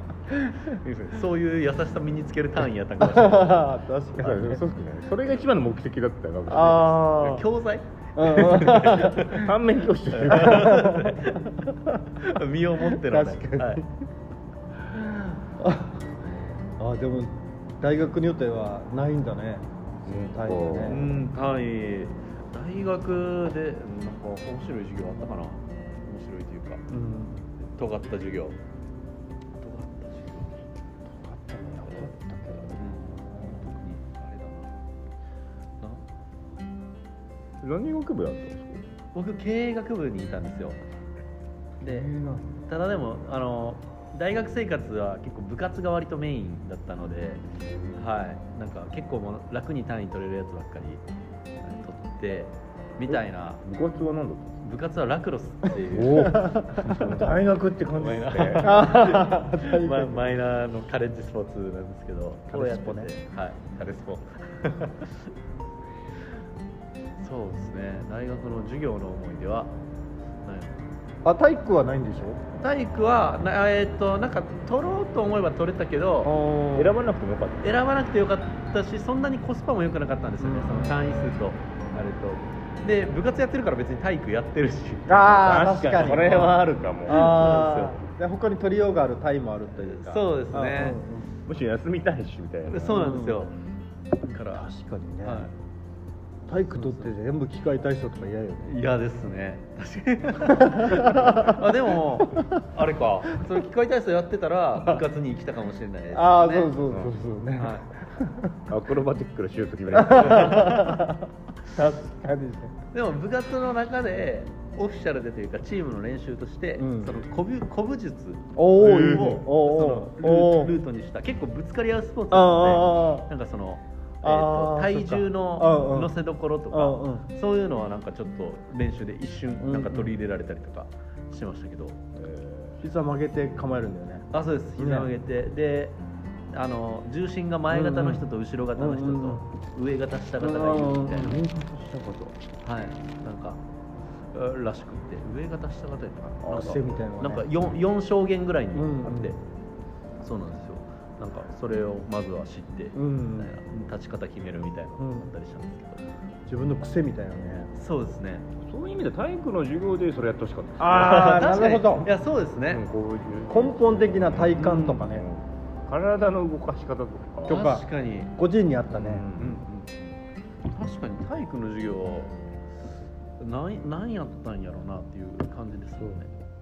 そういう優しさ身につける単位やったんかもしれないあー確かにねそうですねそれが一番の目的だったかもしれなあ 教材 あいです反面教師という 身をもってのね確かにはい、あでも大学によってはないんだねうん体育うねん単位大学でなんか面白い授業あったかな面白いというかうん尖った授業尖った授業あったねあったけど何学部だったんですか僕経営学部にいたんですよでえただでもあの大学生活は結構部活が割とメインだったので、はい、なんか結構もう楽に単位取れるやつばっかりはい取ってみたいな部活は何だったんですか部活はラクロスっていう お大学って感じですねマイマイナーのカレッジスポーツなんですけど、カレッジスポねこうやっててはい、カレスポ。 そうですね、大学の授業の思い出は、ない あ体育はないんでし体育は、なえーっと、なんか取ろうと思えば取れたけど、ょ選ばなくてもよかっ選ばなくてよかったし、そんなにコスパも良くなかったんですよね、うんその単位数と、あれと。で、部活やってるから別に体育やってるし。ああ確たかにこれはあるかもああで他に取りようがあるタイもあるというかそうですねむしろ休みたいしみたいなそうなんですよ。だから、あはー確かにね、い。体育取って全部機械体操とか嫌よね嫌ですね 確かにあでもあれかその機械体操やってたら部活に生きたかもしれないですねああそうそうそうそうね、はいアクロバティックなシュート決められた 確かにねでも部活の中でオフィシャルでというかチームの練習として、うんその古武古武術おをーそいいねのおーおーおールートルートにした結構ぶつかり合うスポーツあなのーあーあーでなんかそのえーあとー体重そっかうんうのん乗せどころとか、うんうんそういうのはなんかちょっと練習で一うんう瞬んなんか取り入れられたりとかしましたけど、膝曲げて構えるんだよねあそうです膝曲げて、であの重心が前型の人と後ろ型の人うんうんと上型下型がいるみたいな、うんうんうんはいなんかうんらしくって上型下型やったかななんか汗みたいなのがなねんか 4, 4証言ぐらいにあって、うんそうなんですよなんかそれをまずは知って、うんみたいな立ち方決めるみたいなのがあったりしたんですけど、自分の癖みたいなねそうですねそういう意味で体育の授業でそれやってほしかったですねあ ー確かになるほどいやそうですね、うんこういう根本的な体幹とかね、体の動かし方ととかか確かに個人にあったね、うんうんうん、確かに体育の授業なんなんやったんやろうなっていう感じですよね。